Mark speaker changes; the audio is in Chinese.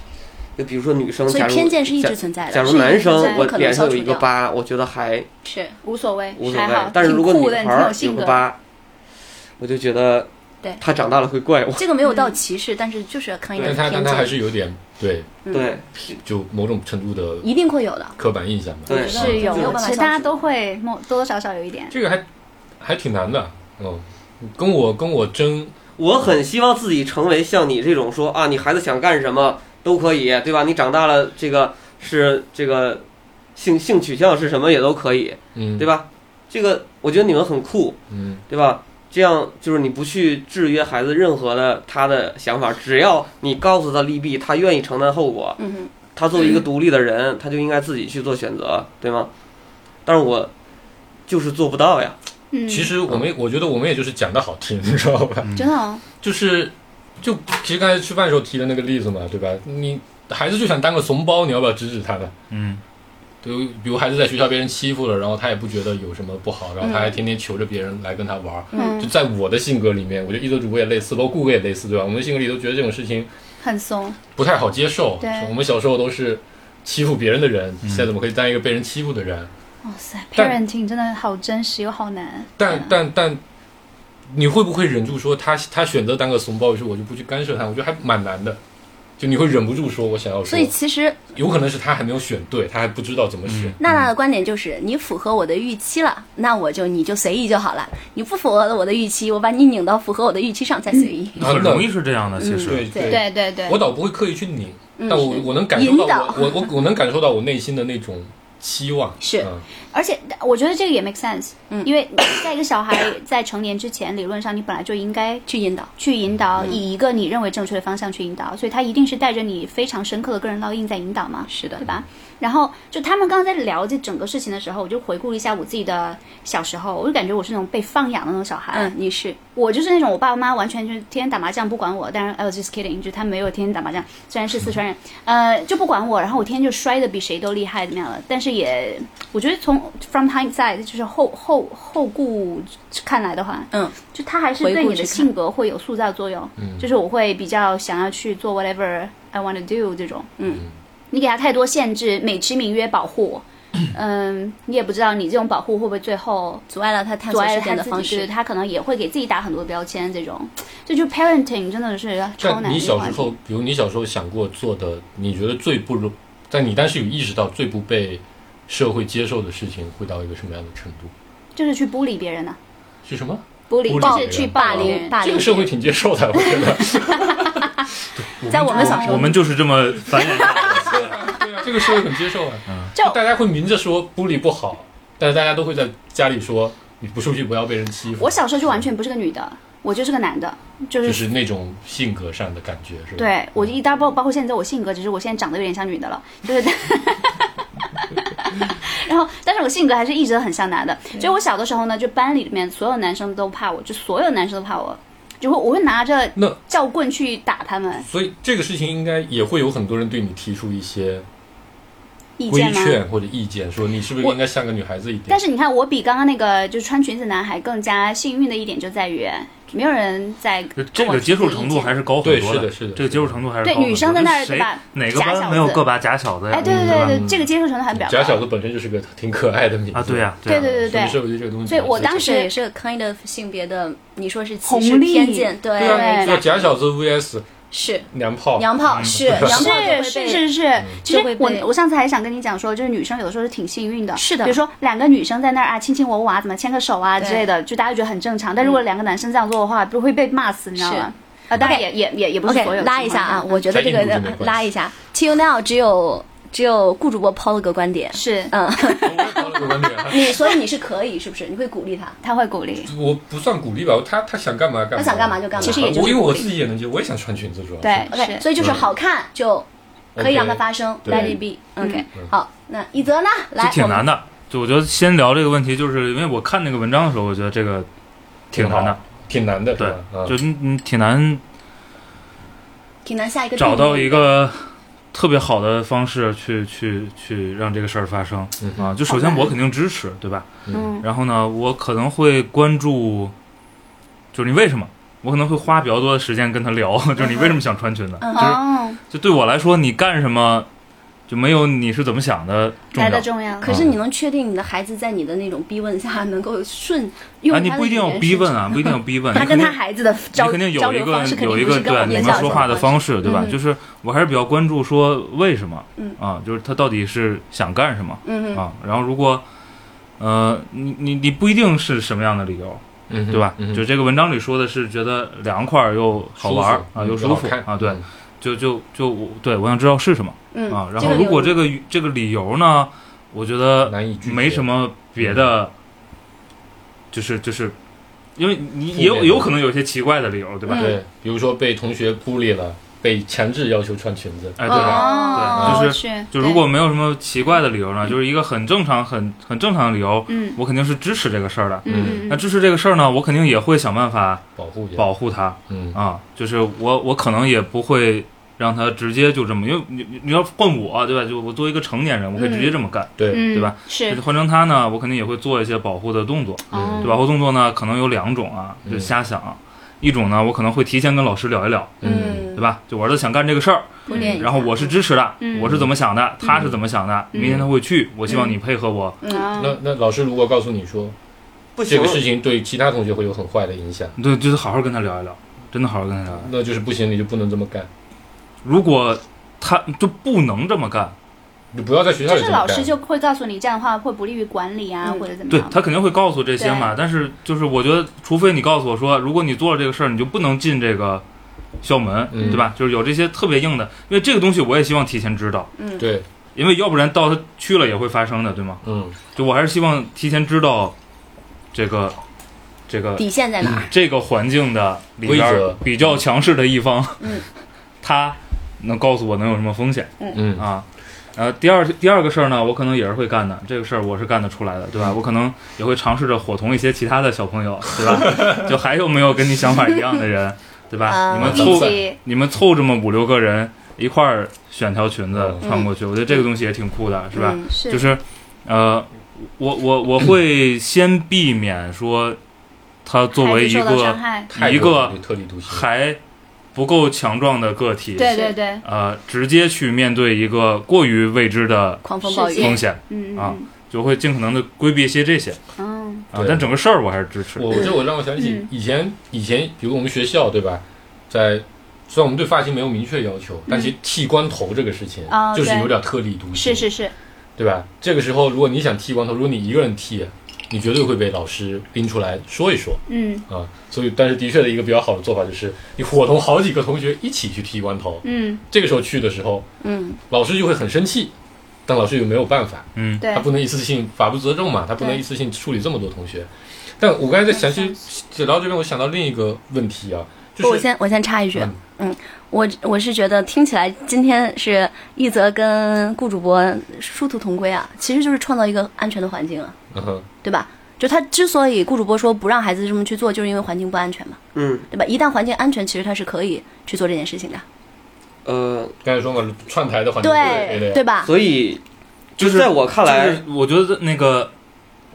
Speaker 1: 就比如说女生，
Speaker 2: 所以
Speaker 1: 假如
Speaker 2: 偏见是一
Speaker 1: 假
Speaker 2: 直存在的。
Speaker 1: 假如
Speaker 2: 是一直
Speaker 1: 男
Speaker 2: 存在
Speaker 1: 生
Speaker 2: 的不
Speaker 1: 我
Speaker 2: 可能
Speaker 1: 脸上
Speaker 2: 消
Speaker 1: 有
Speaker 2: 除
Speaker 1: 一个
Speaker 2: 掉
Speaker 1: 疤，我觉得还
Speaker 3: 是无所谓，
Speaker 1: 无所
Speaker 3: 还
Speaker 1: 谓
Speaker 3: 好，。
Speaker 1: 但是
Speaker 3: 挺
Speaker 1: 如果
Speaker 3: 酷
Speaker 1: 女
Speaker 3: 的，你
Speaker 1: 孩
Speaker 3: 挺有
Speaker 1: 儿有
Speaker 3: 性
Speaker 1: 个
Speaker 3: 格。
Speaker 1: 疤，我就觉得，
Speaker 2: 对
Speaker 1: 她长大了会怪我。
Speaker 2: 这个没有到歧视，但是就是可能有点
Speaker 4: 但他
Speaker 2: 偏
Speaker 4: 但他还
Speaker 2: 见，
Speaker 4: 是有点对，
Speaker 2: 嗯
Speaker 1: 对，
Speaker 4: 就某种程度的
Speaker 2: 一定会有的。
Speaker 4: 刻板印象吧。
Speaker 1: 对
Speaker 2: 是有
Speaker 1: 没有
Speaker 2: 办法
Speaker 3: 其实
Speaker 2: 消
Speaker 3: 大家
Speaker 2: 除
Speaker 3: 都会某多多少少有一点。
Speaker 4: 这个还还挺难的，嗯，跟我跟我争，
Speaker 1: 我很希望自己成为像你这种说啊，你孩子想干什么都可以，对吧？你长大了，这个是这个性性取向是什么也都可以，
Speaker 4: 嗯，
Speaker 1: 对
Speaker 4: 吧？
Speaker 1: 吧？这个我觉得你们很酷，
Speaker 4: 嗯，
Speaker 1: 对吧？这样就是你不去制约孩子任何的他的想法，只要你告诉他利弊，他愿意承担后果，
Speaker 2: 嗯哼，
Speaker 1: 他作为一个独立的人，他就应该自己去做选择，对吗？但是我就是做不到呀。
Speaker 3: 嗯，
Speaker 4: 其实我们我觉得我们也就是讲的好听， 你知道吧？
Speaker 3: 真的哦，
Speaker 4: 就是就其实刚才吃饭的时候提的那个例子嘛，对吧？你孩子就想当个怂包，你要不要制止他呢？
Speaker 5: 嗯，
Speaker 4: 对，比如孩子在学校被人欺负了，然后他也不觉得有什么不好，然后他还天天求着别人来跟他玩儿。
Speaker 3: 嗯
Speaker 4: 就，在我的性格里面，我觉得一泽主播也类似，包括顾哥也类似，对吧？我们性格里都觉得这种事情
Speaker 3: 很松，
Speaker 4: 不太好接受。
Speaker 3: 对
Speaker 4: 我们小时候都是欺负别人的人，
Speaker 5: 嗯
Speaker 4: 现在怎么可以当一个被人欺负的人？
Speaker 3: 哇塞
Speaker 4: 但
Speaker 3: ，parenting 真的好真实又好难。
Speaker 2: 嗯
Speaker 4: 但但但，你会不会忍住说他他选择当个怂包，于是我就不去干涉他？我觉得还蛮难的。就你会忍不住说，我想要说
Speaker 2: 所以，其实
Speaker 4: 有可能是他还没有选对，他还不知道怎么选。
Speaker 5: 嗯
Speaker 2: 娜娜的观点就是，你符合我的预期了，那我就你就随意就好了；你不符合我的预期，我把你拧到符合我的预期上才随意。
Speaker 4: 啊
Speaker 5: 嗯很
Speaker 4: 那嗯
Speaker 5: 容易是这样的，其实。
Speaker 4: 对对
Speaker 3: 对对对
Speaker 4: 我，倒不会刻意去拧，
Speaker 2: 嗯
Speaker 4: 但我
Speaker 2: 是
Speaker 4: 我能感受
Speaker 2: 引导
Speaker 4: 到我我我我能感受到我内心的那种期望。
Speaker 2: 是
Speaker 4: 嗯
Speaker 3: 而且我觉得这个也 make sense，
Speaker 2: 嗯
Speaker 3: 因为在一个小孩在成年之前，理论上你本来就应该
Speaker 2: 去引导，
Speaker 3: 去引
Speaker 1: 嗯
Speaker 3: 导，以一个你认为正确的方向去引导，所以他一定是带着你非常深刻的个人烙印在引导嘛，
Speaker 2: 是的
Speaker 3: 对，吧？然后就他们刚刚在聊这整个事情的时候，我就回顾了一下我自己的小时候，我就感觉我是那种被放养的那种小孩，
Speaker 2: 嗯，你是
Speaker 3: 我就是那种我爸妈完全就是天天打麻将不管我，当然 I was just kidding，就他们没有天天打麻将，虽然是四川人，呃，就不管我，然后我天天就摔的比谁都厉害怎么样了，但是也我觉得从 from hindsight 就是后后后顾看来的话，
Speaker 2: 嗯，
Speaker 3: 就他还是
Speaker 2: 回顾
Speaker 3: 对你
Speaker 2: 去
Speaker 3: 的
Speaker 2: 看
Speaker 3: 性格会有塑造作用，
Speaker 4: 嗯
Speaker 3: 就是我会比较想要去做 whatever I want to do 这种，
Speaker 2: 嗯，
Speaker 3: 你给他太多限制，美其名曰保护，嗯，你也不知道你这种保护会不会最后
Speaker 2: 阻碍了他探
Speaker 3: 阻
Speaker 2: 索
Speaker 3: 碍
Speaker 2: 世
Speaker 3: 了
Speaker 2: 界
Speaker 3: 他
Speaker 2: 的
Speaker 3: 自
Speaker 2: 方
Speaker 3: 己，对
Speaker 2: 式。
Speaker 3: 他可能也会给自己打很多标签。这种，这就 parenting 真的是超
Speaker 4: 但
Speaker 3: 难。
Speaker 4: 你小时候，，比如你小时候想过做的，你觉得最不容，但你当时有意识到最不被社会接受的事情，会到一个什么样的程度？
Speaker 3: 就是去孤立别人呢、
Speaker 4: 是什么？
Speaker 3: 孤立
Speaker 4: 霸
Speaker 3: 就是去
Speaker 2: 霸
Speaker 3: 凌别
Speaker 2: 凌，
Speaker 3: 人。
Speaker 2: 霸
Speaker 4: 这
Speaker 2: 凌
Speaker 4: 个，社会挺接受的，我觉得。
Speaker 2: 在我们小时
Speaker 5: 我
Speaker 2: 候，
Speaker 5: 们就是这么繁衍下来的。
Speaker 4: 对啊， 对啊，这个社会很接受啊。
Speaker 3: 就
Speaker 4: 大家会明着说bully 不好，但是大家都会在家里说你不出去不要被人欺负。
Speaker 3: 我小时候就完全不是个女的，我就是个男的，就是。
Speaker 4: 就是那种性格上的感觉，是吧？嗯
Speaker 3: 对，我就一大包，包括现在我性格，只是我现在长得有点像女的了，就是，然后，但是我性格还是一直都很像男的。就我小的时候呢，就班里面所有男生都怕我，就所有男生都怕我，就会我会拿着
Speaker 4: 那
Speaker 3: 教棍去打他们，
Speaker 4: 所以这个事情应该也会有很多人对你提出一些
Speaker 3: 意
Speaker 4: 规
Speaker 3: 见吗？
Speaker 4: 劝或者意见，说你是不是应该像个女孩子一点？
Speaker 3: 但是你看，我比刚刚那个就是穿裙子男孩更加幸运的一点就在于，没有人在
Speaker 5: 就这个接受程度还是高很
Speaker 4: 对，
Speaker 5: 多
Speaker 4: 是的，是的，
Speaker 5: 这个接受程度还是
Speaker 3: 对
Speaker 5: 高很多
Speaker 3: 女生在那儿
Speaker 5: 就是谁
Speaker 3: 对吧
Speaker 5: 哪个
Speaker 3: 假小
Speaker 5: 班
Speaker 3: 子
Speaker 5: 没有个把假小子呀？
Speaker 3: 哎，对对
Speaker 5: 吧
Speaker 3: 对对，这个接受程度还比较
Speaker 4: 假小
Speaker 3: 高。
Speaker 4: 子本身就是个挺可爱的名字
Speaker 5: 啊，对呀，
Speaker 3: 对
Speaker 5: 呀
Speaker 3: 对对对
Speaker 4: 是
Speaker 3: 对
Speaker 4: 不是？我觉得这个东西，
Speaker 3: 所以我当
Speaker 2: 这
Speaker 3: 时
Speaker 2: 也是 kind of 性别的，你说是歧
Speaker 3: 红
Speaker 2: 视
Speaker 3: 利
Speaker 2: 偏见，对
Speaker 4: 对啊，
Speaker 3: 对
Speaker 4: 叫假小子 VS
Speaker 2: 是
Speaker 4: 娘炮，
Speaker 2: 娘炮，
Speaker 5: 嗯
Speaker 2: 是娘炮就会被
Speaker 3: 是是是是，
Speaker 2: 嗯
Speaker 3: 其
Speaker 2: 就会
Speaker 3: 实我
Speaker 2: 被
Speaker 3: 我上次还想跟你讲说，就是女生有的时候是挺幸运的，
Speaker 2: 是的
Speaker 3: 比如说两个女生在那儿啊亲亲我我啊，怎么牵个手啊
Speaker 2: 对嗯
Speaker 3: 之类的，就大家觉得很正常。但如果两个男生这样做的话，不会被骂死，你知道吗？啊，当然
Speaker 2: OK
Speaker 3: 也也也也不是所
Speaker 2: OK，
Speaker 3: 有情况下。
Speaker 2: 拉一下啊，我觉得
Speaker 4: 在
Speaker 2: 这
Speaker 4: 印
Speaker 2: 个
Speaker 4: 度就没关系
Speaker 2: 拉一下。Till now 只有只有顾主播抛了个观点，
Speaker 3: 是
Speaker 2: 嗯，
Speaker 4: 我也抛了个观点，
Speaker 2: 你所以你是可以是不是？你会鼓励他，
Speaker 3: 他会鼓励，
Speaker 4: 我不算鼓励吧，他他想干嘛干嘛，
Speaker 2: 他想干嘛就干嘛
Speaker 3: 其实也就是
Speaker 4: 我因为
Speaker 3: 鼓
Speaker 4: 我
Speaker 3: 励
Speaker 4: 自己也能接，我也想穿裙子，主要是
Speaker 3: 对，
Speaker 2: OK，
Speaker 3: 是。
Speaker 2: 所以
Speaker 5: 嗯
Speaker 2: 就是好看就可以让它
Speaker 4: OK，
Speaker 2: 发生
Speaker 4: 对
Speaker 2: ，Let it be，OK，
Speaker 4: 嗯
Speaker 2: 好，那一泽呢？来，
Speaker 5: 这挺
Speaker 2: 我们
Speaker 5: 难的。就我觉得先聊这个问题，就是因为我看那个文章的时候，我觉得这个挺难的，
Speaker 4: 挺难的，是
Speaker 5: 对
Speaker 4: 吧，嗯
Speaker 5: 就你你挺难
Speaker 2: 挺难下一个
Speaker 5: 找到一
Speaker 2: 个，
Speaker 5: 个特别好的方式去去去让这个事儿发生
Speaker 4: 嗯
Speaker 5: 啊。就首
Speaker 2: 好
Speaker 5: 先
Speaker 2: 吧
Speaker 5: 我肯定支持，对吧？
Speaker 4: 嗯
Speaker 5: 然后呢，我可能会关注，就是你为什么。我可能会花比较多的时间跟他聊， 就是你为什么想穿裙子？
Speaker 2: 嗯
Speaker 5: 就是
Speaker 3: 哦，
Speaker 5: 就对我来说，你干什么就没有你是怎么想的重
Speaker 3: 哦来
Speaker 5: 要。
Speaker 3: 的重要，
Speaker 2: 可是你能确定你的孩子在你的那种逼问下能够顺用
Speaker 5: 啊，
Speaker 2: 他的
Speaker 5: 你不一定要
Speaker 2: 语言
Speaker 5: 逼问
Speaker 2: 去
Speaker 5: 啊，不 一定要逼问。
Speaker 2: 他
Speaker 5: 你肯
Speaker 2: 跟
Speaker 5: 定
Speaker 2: 他孩子的交
Speaker 5: 你肯定
Speaker 2: 交
Speaker 5: 有一
Speaker 2: 流
Speaker 5: 个
Speaker 2: 方式肯
Speaker 5: 有
Speaker 2: 定
Speaker 5: 一
Speaker 2: 不
Speaker 5: 个
Speaker 2: 是跟
Speaker 5: 对
Speaker 2: 我
Speaker 5: 你
Speaker 2: 们
Speaker 5: 们
Speaker 2: 小时
Speaker 5: 说
Speaker 2: 候
Speaker 5: 话的方式，对吧？
Speaker 2: 嗯
Speaker 5: 就是我还是比较关注说为什么，
Speaker 2: 嗯
Speaker 5: 啊，就是他到底是想干什么
Speaker 2: 嗯嗯
Speaker 5: 啊？然后如果呃，你你你不一定是什么样的理由，
Speaker 4: 嗯哼，
Speaker 5: 对吧？
Speaker 4: 嗯哼
Speaker 5: 就这个文章里说的是觉得凉快儿又好玩儿
Speaker 4: 舒服
Speaker 5: 啊，又
Speaker 4: 嗯
Speaker 5: 舒
Speaker 4: 好
Speaker 5: 服
Speaker 4: 看
Speaker 5: 啊，对
Speaker 4: 嗯，
Speaker 5: 就就就我对我想知道是什么
Speaker 2: 嗯
Speaker 5: 啊。然后如果这个这个理由呢，我觉得
Speaker 4: 难以拒绝，
Speaker 5: 没什么别的，就是就是，因为你也
Speaker 4: 负面
Speaker 5: 有
Speaker 4: 的
Speaker 5: 有可能有一些奇怪的理由，对吧？
Speaker 2: 嗯
Speaker 4: 对，比如说被同学孤立了，被强制要求穿裙子，
Speaker 5: 哎，对吧？
Speaker 3: 哦，
Speaker 5: 对就是
Speaker 3: 是
Speaker 5: 就如果没有什么奇怪的理由呢，就是一个很正常、很很正常的理由，
Speaker 3: 嗯
Speaker 5: 我肯定是支持这个事儿的。
Speaker 3: 嗯
Speaker 5: 那
Speaker 3: 嗯
Speaker 5: 支持这个事儿呢，我肯定也会想办法
Speaker 4: 保护一下，
Speaker 5: 保护他
Speaker 4: 嗯
Speaker 5: 啊，就是我我可能也不会让他直接就这么，因为你你你要换我，对吧？就我作为一个成年人，我可以直接这么干。
Speaker 4: 对，
Speaker 3: 嗯，
Speaker 5: 对吧？
Speaker 3: 是
Speaker 5: 换成他呢，我肯定也会做一些保护的动作。
Speaker 3: 哦
Speaker 4: 嗯
Speaker 5: 对保护动作呢，可能有两种啊，就
Speaker 4: 嗯
Speaker 5: 瞎想啊。一种呢，我可能会提前跟老师聊一聊，对
Speaker 2: 嗯，哎
Speaker 5: 吧？就我儿子想干这个事儿，
Speaker 2: 铺垫一下
Speaker 5: 然后我是支持的，
Speaker 3: 嗯
Speaker 5: 我是怎么想的，他是怎么想的，明天他会去，我希望你配合我。
Speaker 2: 嗯
Speaker 4: 那那老师如果告诉你说
Speaker 1: 不
Speaker 4: 这
Speaker 1: 行
Speaker 4: 个，事情对其他同学会有很坏的影响，
Speaker 5: 对，就是好好跟他聊一聊，真的好好跟他聊一聊。
Speaker 4: 那就是不行，你就不能这么干，
Speaker 5: 如果他就不能这么干，
Speaker 4: 你不要在学校
Speaker 3: 就
Speaker 4: 里这
Speaker 3: 是
Speaker 4: 么干。
Speaker 3: 老师就会告诉你，这样的话会不利于管理啊，
Speaker 2: 嗯
Speaker 3: 或者怎么
Speaker 5: 对
Speaker 3: 样。
Speaker 5: 他肯定会告诉这些嘛。但是就是我觉得，除非你告诉我说，如果你做了这个事儿，你就不能进这个校门，
Speaker 4: 嗯
Speaker 5: 对吧？就是有这些特别硬的，因为这个东西我也希望提前知道，
Speaker 2: 嗯
Speaker 4: 对，
Speaker 5: 因为要不然到他去了也会发生的，对吗？
Speaker 4: 嗯，
Speaker 5: 就我还是希望提前知道这个这个
Speaker 2: 底线在哪儿？
Speaker 5: 这个环境的里边
Speaker 4: 规
Speaker 5: 儿
Speaker 4: 则
Speaker 5: 比较强势的一方，
Speaker 2: 嗯，
Speaker 5: 他能告诉我能有什么风险
Speaker 4: 嗯
Speaker 5: 啊？呃，第二第二个事儿呢，我可能也是会干的，这个事儿我是干得出来的，对吧？
Speaker 2: 嗯
Speaker 5: 我可能也会尝试着伙同一些其他的小朋 友，对吧？就还有没有跟你想法一样的人，对吧？
Speaker 2: 啊
Speaker 5: 你们
Speaker 3: 一
Speaker 5: 凑
Speaker 3: 起
Speaker 5: 你们凑这么五六个人一块儿选条裙子穿过去，我觉得这个东西也挺酷的，是吧？
Speaker 2: 嗯
Speaker 3: 是
Speaker 5: 就是，呃，我我我会先避免说，他作为一
Speaker 3: 孩子受到伤
Speaker 5: 个
Speaker 3: 害，
Speaker 4: 泰
Speaker 5: 一
Speaker 4: 国
Speaker 5: 个
Speaker 4: 有特立独行，
Speaker 5: 还不够强壮的个体，
Speaker 3: 对对对，
Speaker 5: 呃，直接去面对一个过于未知的
Speaker 2: 狂风暴
Speaker 3: 世界
Speaker 2: 雨，
Speaker 5: 风险，
Speaker 3: 嗯
Speaker 5: 啊
Speaker 3: 嗯
Speaker 5: 就会尽可能的规避一些这些
Speaker 3: 嗯
Speaker 5: 啊。
Speaker 4: 对
Speaker 5: 但整个事儿我还是支持，
Speaker 4: 我这我让我想起
Speaker 3: 嗯
Speaker 4: 以前以前，比如我们学校对吧，在虽然我们对发型没有明确要求，但其实剃光头这个事情
Speaker 3: 哦
Speaker 4: 就是
Speaker 3: 嗯对
Speaker 4: 有点特立独
Speaker 3: 嗯，
Speaker 4: 行，
Speaker 3: 是是是，
Speaker 4: 对吧？这个时候如果你想剃光头，如果你一个人剃，你绝对会被老师拎出来说一说
Speaker 3: 嗯
Speaker 4: 啊。所以，但是的确的一个比较好的做法就是你伙同好几个同学一起去剃光头，
Speaker 3: 嗯，
Speaker 4: 这个时候去的时候，
Speaker 2: 嗯，
Speaker 4: 老师就会很生气。但老师又没有办法，
Speaker 5: 嗯，
Speaker 3: 对
Speaker 4: 他，不能一次性法不责众嘛，他不能
Speaker 3: 对
Speaker 4: 一次性处理这么多同学。但我刚才在详细解到这边，我想到另一个问题啊，
Speaker 2: 不
Speaker 4: 就
Speaker 2: 我
Speaker 4: 是
Speaker 2: 先我先插一句
Speaker 4: 嗯，
Speaker 2: 嗯，我我是觉得听起来今天是一泽跟顾主播殊途同归啊，其实就是创造一个安全的环境啊，
Speaker 4: 嗯哼，
Speaker 2: 对吧？就他之所以顾主播说不让孩子这么去做，就是因为环境不安全嘛，
Speaker 1: 嗯
Speaker 2: 对吧？一旦环境安全，其实他是可以去做这件事情的，
Speaker 5: 啊
Speaker 1: 呃，
Speaker 4: 刚才说嘛，串台的环节对
Speaker 2: 对
Speaker 4: 对，
Speaker 2: 对吧？
Speaker 1: 所以
Speaker 5: 就是
Speaker 1: 在我看来，
Speaker 5: 就是我觉得那个。